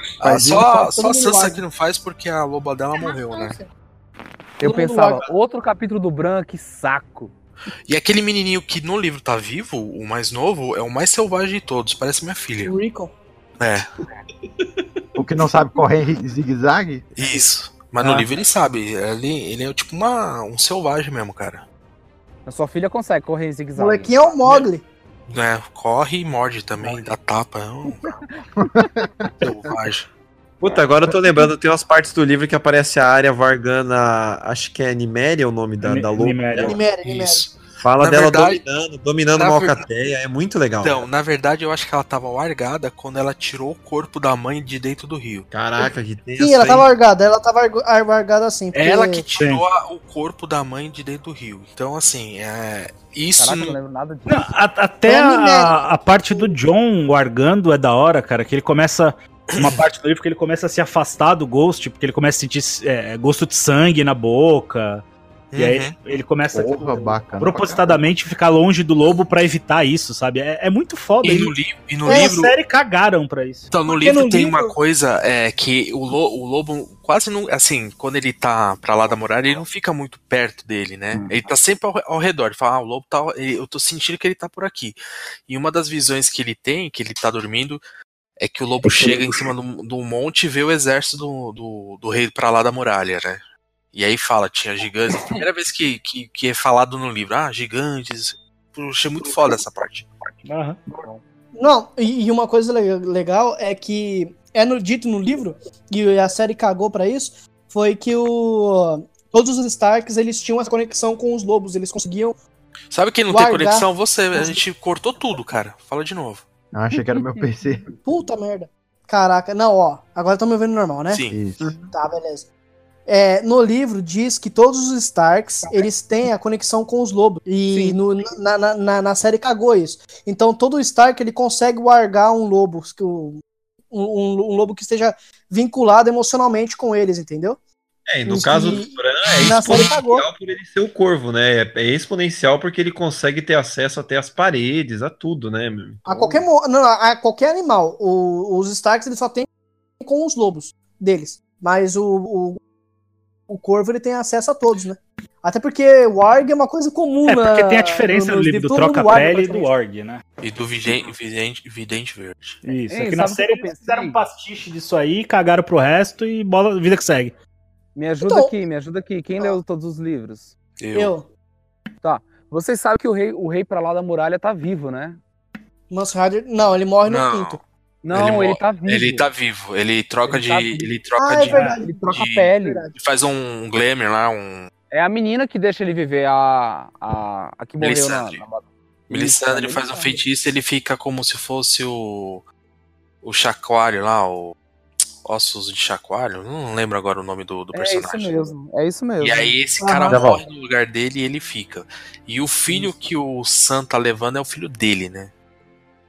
Ah, Faz isso, só faz só todo a mundo Sansa lá. que não faz porque a loba dela morreu, né? Eu Todo mundo pensava, larga. outro capítulo do Bran, que saco. E aquele menininho que no livro tá vivo, o mais novo, é o mais selvagem de todos, parece minha filha. Rico. É, O que não sabe correr em zigue-zague? isso. Mas no Ah. livro ele sabe, ele, ele é tipo uma, um selvagem mesmo, cara. A sua filha consegue correr em zigue-zague. Molequinho é o Mogli. Né? Corre e morde também, dá tapa. É um... selvagem. Puta, agora eu tô lembrando, tem umas partes do livro que aparece a área Vargana, acho que é Niméria o nome da, da louca. Niméria. dela. Niméria, Niméria. Isso. Fala Na dela verdade- dominando, dominando na uma ver- alcateia, é muito legal. Então, na verdade, eu acho que ela tava largada quando ela tirou o corpo da mãe de dentro do rio. Caraca, que tenso. Sim, ela tava largada, ela tava argu- largada assim. porque- Ela que tirou a- o corpo da mãe de dentro do rio. Então, assim, é... isso. Caraca, eu não não- lembro nada disso. A- Até Pra mim, né? a, a parte do John argando é da hora, cara, que ele começa. Uma parte do livro que ele começa a se afastar do Ghost, porque ele começa a sentir é, gosto de sangue na boca. E aí Uhum. ele- ele começa Porra, bacana. propositadamente ficar longe do lobo pra evitar isso, sabe? É, é muito foda. E Ele- no, li e no É, livro. A série cagaram pra isso. Então, no Porque livro no tem livro- uma coisa é, que o, lo- o lobo quase não. Assim, quando ele tá pra lá da muralha, ele não fica muito perto dele, né? Ele tá sempre ao, re- ao redor. Ele fala, ah, o lobo tá. ao- ele- eu tô sentindo que ele tá por aqui. E uma das visões que ele tem, que ele tá dormindo, é que o lobo chega em cima do, do monte e vê o exército do, do, do rei pra lá da muralha, né? E aí fala, tinha gigantes. É Primeira vez que, que, que é falado no livro, ah, gigantes. Eu achei muito foda essa parte. Não, e, e uma coisa le- legal é que é no, dito no livro, e a série cagou pra isso, foi que o todos os Starks eles tinham essa conexão com os lobos, eles conseguiam. Sabe quem não Guardar. tem conexão? Você. A gente cortou tudo, cara. Fala de novo. Ah, achei que era meu PC. Puta merda. Caraca, não, ó, agora estão me ouvindo normal, né? Sim. Tá, beleza. É, no livro diz que todos os Starks Tá. eles têm a conexão com os lobos. E no- na, na, na- na série cagou isso. Então todo Stark ele consegue largar um lobo, que o- um, um- um lobo que esteja vinculado emocionalmente com eles, entendeu? É, e no Os- caso do e- Bran é na série exponencial por ele ser o corvo, né? É, é exponencial porque ele consegue ter acesso até às paredes, a tudo, né? meu? A qualquer, mo- não, a a qualquer animal. O- os Starks eles só têm com os lobos deles. Mas o, o, o corvo ele tem acesso a todos, né? Até porque o Arg é uma coisa comum, É, porque na- tem a diferença no- do nos livro do livros, todo mundo warga Troca-Pele e do praticamente. Org, né? E do Vidente, vidente, vidente Verde. Isso, Ei, é que na sabe o que série eles fizeram um pastiche disso aí, cagaram pro resto e bola, vida que segue. Me ajuda Então- aqui, me ajuda aqui. Quem leu todos os livros? Eu. Tá. Vocês sabem que o rei, o rei pra lá da muralha tá vivo, né? Mansharder, não, ele morre no quinto. Não, ele, mo- tá vivo. Ele tá vivo. Ele troca de. Ele troca Ah, é de. verdade, ele troca de- a pele. Ele faz um glamour lá, um. É a menina que deixa ele viver, a, a, a que morreu na, Melisandre. na Melisandre faz um feitiço ele fica como se fosse o. O Chacoalho lá, o. Ossos de Chacoalho. Não lembro agora o nome do, do personagem. É mesmo, é isso mesmo. E aí esse cara Aham. morre no lugar dele e ele fica. E o filho que o Sam tá levando é o filho dele, né?